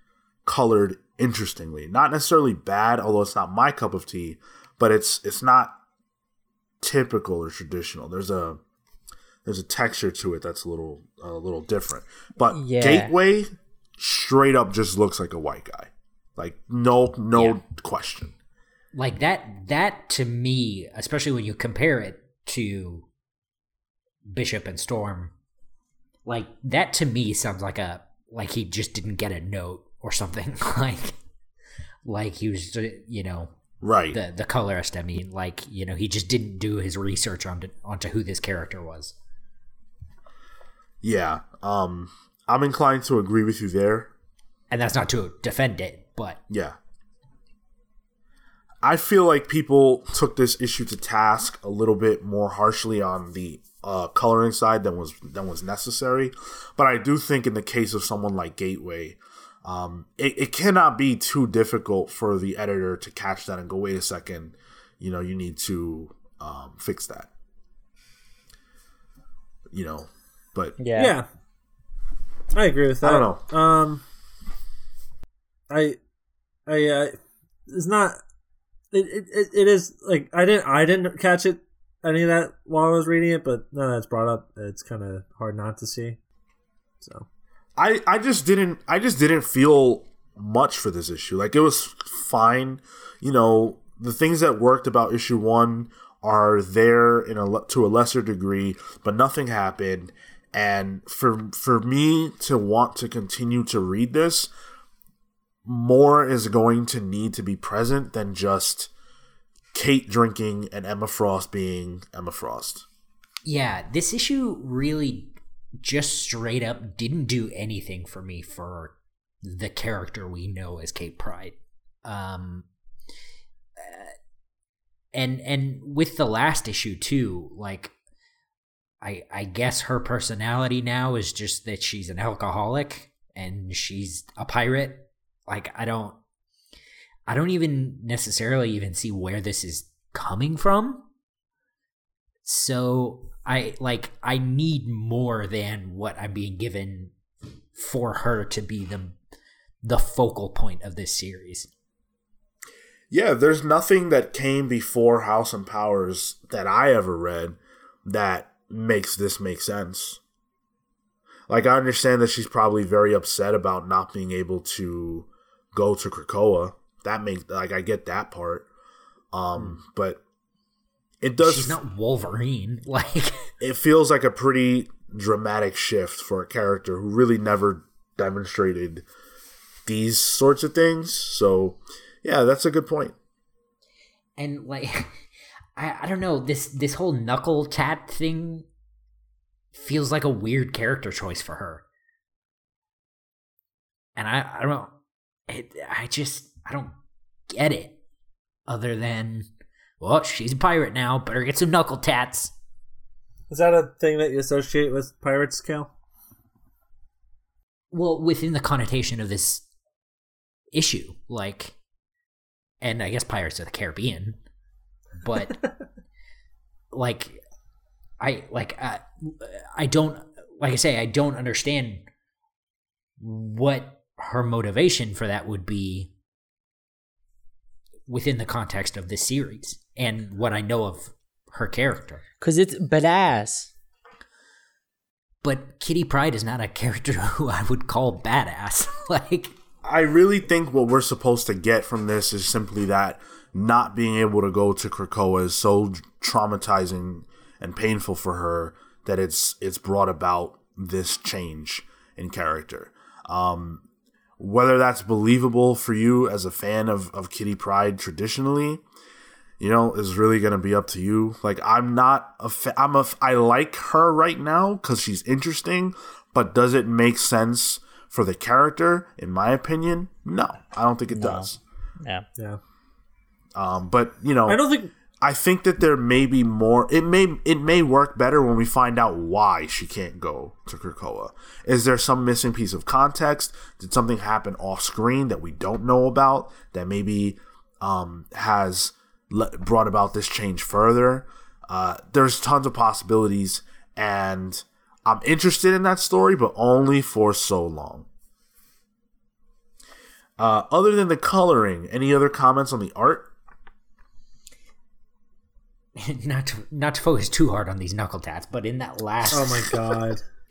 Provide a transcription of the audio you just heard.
colored interestingly. Not necessarily bad although it's not my cup of tea, but it's it's not typical or traditional. There's a there's a texture to it that's a little a little different. But Yeah. Gateway straight up just looks like a white guy. Like no no Yeah. question. Like that that to me, especially when you compare it to Bishop and Storm, like that to me sounds like a like he just didn't get a note or something. like like he was you know Right. the the colorist. I mean, like you know, he just didn't do his research onto onto who this character was. yeah. Um I'm inclined to agree with you there. And that's not to defend it, but Yeah. I feel like people took this issue to task a little bit more harshly on the uh, coloring side than was than was necessary. But I do think in the case of someone like Gateway, um, it, it cannot be too difficult for the editor to catch that and go, wait a second, you know, you need to um, fix that. You know, but Yeah. Yeah. I agree with that. I don't know. Um, I, I, uh, it's not. It, it, it, it is like I didn't I didn't catch it any of that while I was reading it, but now that it's brought up, it's kind of hard not to see. So I I just didn't I just didn't feel much for this issue. Like it was fine. You know, the things that worked about issue 1 are there in a to a lesser degree, but nothing happened and for for me to want to continue to read this more is going to need to be present than just Kate drinking and Emma Frost being Emma Frost. yeah, this issue really just straight up didn't do anything for me for the character we know as Kate Pryde. Um, uh, and and with the last issue too, like I I guess her personality now is just that she's an alcoholic and she's a pirate. Like I don't I don't even necessarily even see where this is coming from. So I like I need more than what I'm being given for her to be the the focal point of this series. Yeah, there's nothing that came before House and Powers that I ever read that makes this make sense. Like I understand that she's probably very upset about not being able to go to Krakoa. That makes like I get that part. Um, but it does She's not Wolverine. Like it feels like a pretty dramatic shift for a character who really never demonstrated these sorts of things. So, yeah, that's a good point. and like I, I don't know this this whole knuckle tat thing feels like a weird character choice for her and i i don't know, it, i just i don't get it other than well she's a pirate now better get some knuckle tats is that a thing that you associate with pirates, Cal? well within the connotation of this issue like and i guess pirates of the caribbean but like i like I, I don't like i say i don't understand what her motivation for that would be within the context of this series and what i know of her character Cause it's badass. but kitty pryde is not a character who i would call badass like I really think what we're supposed to get from this is simply that not being able to go to Krakoa is so traumatizing and painful for her that it's it's brought about this change in character. Um, whether that's believable for you as a fan of, of Kitty Pryde traditionally, you know, is really going to be up to you. Like, I'm not a fa- I'm a I like her right now because she's interesting, but does it make sense for the character? In my opinion, no, I don't think it does. Yeah. Yeah. Um, but you know, I don't think I think that there may be more. It may it may work better when we find out why she can't go to Krakoa. Is there some missing piece of context? Did something happen off screen that we don't know about that maybe um, has le- brought about this change further? Uh, there's tons of possibilities, and I'm interested in that story, but only for so long. Uh, other than the coloring, any other comments on the art? not to not to focus too hard on these knuckle tats, but in that last Oh my god.